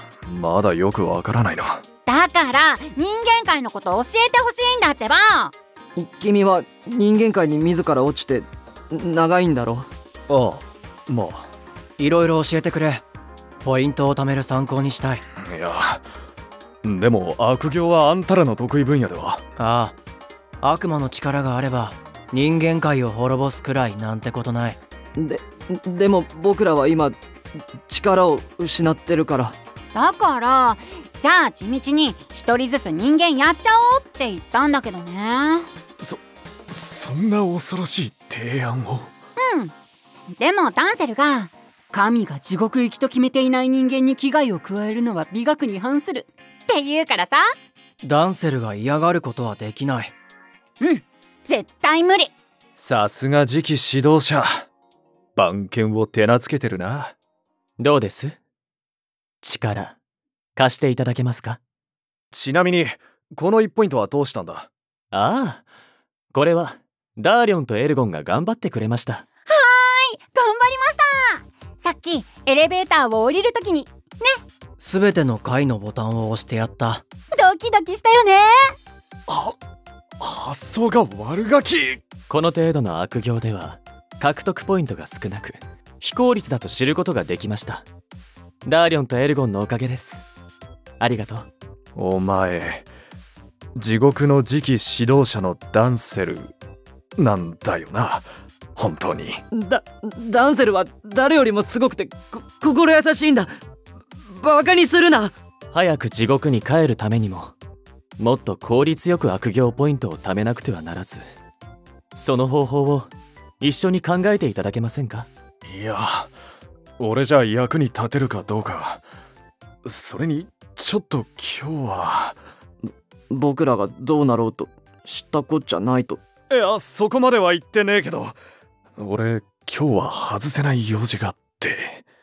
まだよくわからないなだから人間界のこと教えてほしいんだってば君は人間界に自ら落ちて長いんだろああまあいろいろ教えてくれポイントを貯める参考にしたいいやでも悪行はあんたらの得意分野ではああ悪魔の力があれば人間界を滅ぼすくらいなんてことないうででも僕らは今力を失ってるからだからじゃあ地道に一人ずつ人間やっちゃおうって言ったんだけどねそんな恐ろしい提案をでもダンセルが神が地獄行きと決めていない人間に危害を加えるのは美学に反するって言うからさダンセルが嫌がることはできない絶対無理さすが次期指導者番犬を手なずけてるなどうです力貸していただけますかちなみにこの1ポイントはどうしたんだああこれはダーリョンとエルゴンが頑張ってくれました頑張りましたさっきエレベーターを降りるときに全ての階のボタンを押してやったドキドキしたよね発想が悪ガキこの程度の悪行では獲得ポイントが少なく非効率だと知ることができましたダーリョンとエルゴンのおかげですありがとうお前地獄の次期指導者のダンセルなんだよな本当にだダンセルは誰よりもすごくてこ心優しいんだバカにするな早く地獄に帰るためにももっと効率よく悪行ポイントを貯めなくてはならずその方法を一緒に考えていただけませんかいや俺じゃ役に立てるかどうかそれにちょっと今日は僕らがどうなろうと知ったこっちゃないといやそこまでは言ってねえけど俺今日は外せない用事があって